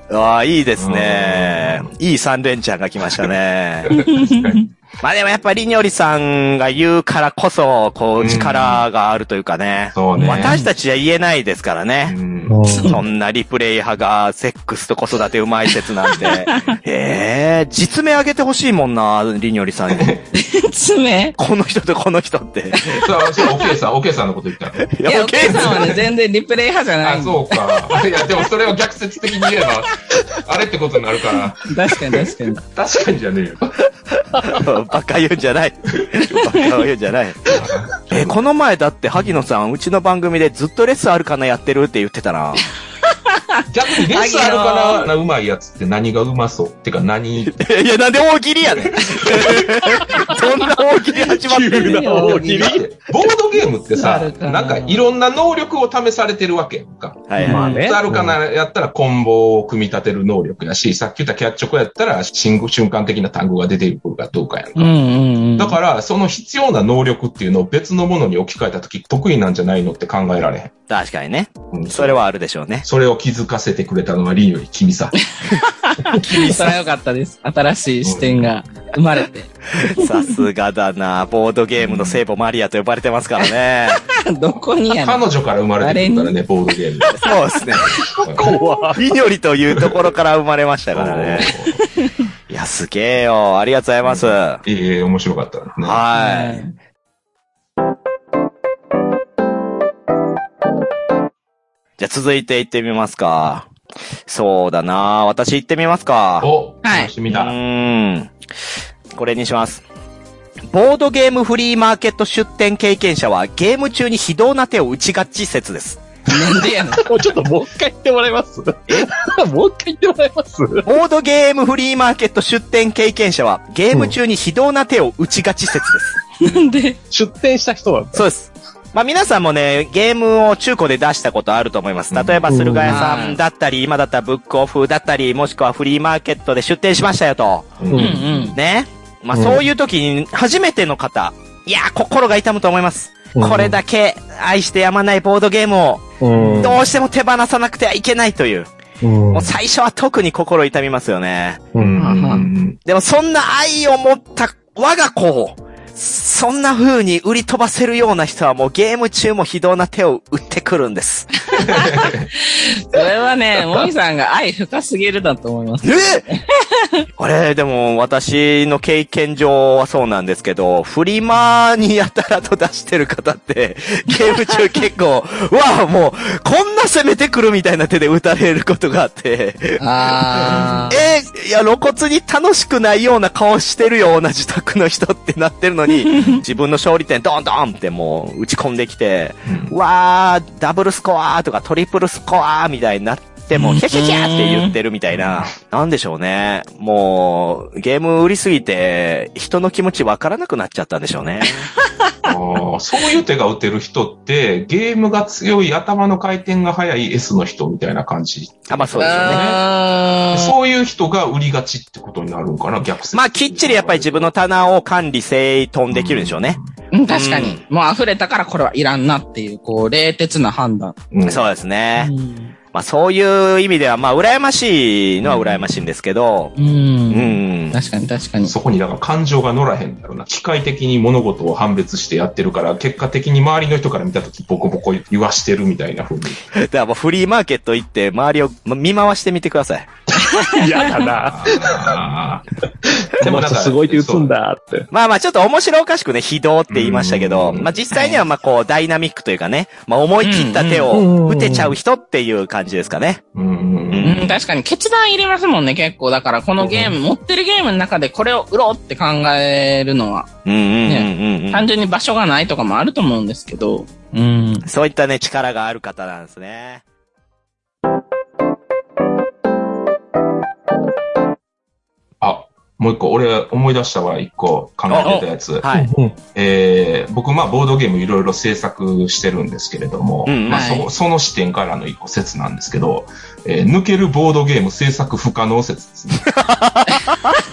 ああ、いいですね。いい三連チャンが来ましたね。 確かにまあでもやっぱりにょりさんが言うからこそ、こうんう、力があるというかね。そうね。私たちは言えないですからね。うん そんなリプレイ派が、セックスと子育てうまい説なんて。 ええ実名あげてほしいもんな、りにょりさんに。 爪この人とこの人って。そう、そう、おけいさん、おけいさんのこと言ったの。いいや、おケイ母さんはね、全然リプレイ派じゃないあ、そうか。いや、でもそれを逆説的に言えば、あれってことになるから、確かに確かに。確かにじゃねえよ。バカ言うんじゃない。バカを言うんじゃない。え、この前だって、萩野さん、うちの番組でずっとレッスンあるかなやってるって言ってたな。 逆にレスあるかな、うまいやつって何がうまそうってか何、えいや、なんで大喜利やねん。 そんな大喜利始まって急 るな大喜利いやだってボードゲームってあさる、かななんかいろんな能力を試されてるわけやんか。はいまはあい。ね。あるかなやったら、コンボを組み立てる能力やし、さっき言ったキャッチョコやったら、瞬瞬間的な単語が出てくるかどうかやんうか。んうんうん。だから、その必要な能力っていうのを別のものに置き換えたとき、得意なんじゃないのって考えられへん。確かにね。うんそれはあるでしょうね。それを気づかせてくれたのはリンより君さ。それは良かったです。新しい視点が生まれて。さすがだな。ボードゲームの聖母マリアと呼ばれてますからね。 どこにやねん。彼女から生まれてくるからね、ボードゲーム。そうですね。怖い。祈りというところから生まれましたからね。 いや、すげえよ。ありがとうございます。はええ、面白かったですね。い。じゃあ続いて行ってみますか。そうだな私行ってみますか。お、はい楽しみうだ。ーん。これにします。ボードゲームフリーマーケット出店経験者はゲーム中に非道な手を打ちがち説です。なんでやねん。もうちょっともう一回言 ってもらえますもう一回言ってもらえますボードゲームフリーマーケット出店経験者はゲーム中に非道な手を打ちがち説です。 なんで。出店した人なんだ。そうです。まあ皆さんもね、ゲームを中古で出したことあると思います。例えば、駿河屋さんだったり、今だったらブックオフだったり、もしくはフリーマーケットで出店しましたよと。うんうんううんん。ね。まあうんそういう時に、初めての方、いやー、心が痛むと思います。うんこれだけ愛してやまないボードゲームを、うんどうしても手放さなくてはいけないという。うんもう最初は特に心痛みますよね。うんうんでもそんな愛を持った我が子を、そんな風に売り飛ばせるような人はもうゲーム中も非道な手を打ってくるんです。それは ね、もみさんが愛深すぎるだと思います。えー あれ、でも私の経験上はそうなんですけど、フリマにやたらと出してる方って、ゲーム中結構、うわあもう、こんな攻めてくるみたいな手で打たれることがあって、あー。えーいや、露骨に楽しくないような顔してるよ、同じ宅の人ってなってるのに、 自分の勝利点ドンドンってもう打ち込んできて、うわー、ダブルスコアとかトリプルスコアみたいになっても、キャキャキャって言ってるみたいな、なんでしょうね。もう、ゲーム売りすぎて、人の気持ちわからなくなっちゃったんでしょう ね。あーそういう手が打てる人って、ゲームが強い、頭の回転が速い S の人みたいな感じ。あ、まあそうですよね。あーそういう人が売りがちってことになるんかな、逆説。まあきっちりやっぱり自分の棚を管理整頓できるんでしょうね。うん確かに。もう溢れたからこれはいらんなっていう、こう、冷徹な判断。うんそうですね。ん。まあそういう意味では、まあ羨ましいのは羨ましいんですけど、う。うんん。確かに確かに。そこにだから感情が乗らへんだろうな。機械的に物事を判別してやってるから、結果的に周りの人から見たときボコボコ言わしてるみたいな風に。だからもうフリーマーケット行って周りを見回してみてください。嫌だな。あーでもなんかすごい手打つん。だって。まあまあちょっと面白おかしくね、非道って言いましたけど、うんまあ実際にはまあこうダイナミックというかね、まあ思い切った手を打てちゃう人っていう感じですかね。そううんうんうんうん、確かに決断いりますもんね、結構。だから、このゲーム、持ってるゲームの中でこれを売ろうって考えるのは、うんうんうんうんうん。単純に場所がないとかもあると思うんですけど。うん。そういったね、力がある方なんですね。あ、もう一個、俺思い出したわ、一個考えてたやつ。はい。うんえー僕、まあ、ボードゲームいろいろ制作してるんですけれども、うんまあはいそ、その視点からの一個説なんですけど、えー抜けるボードゲーム制作不可能説ですね。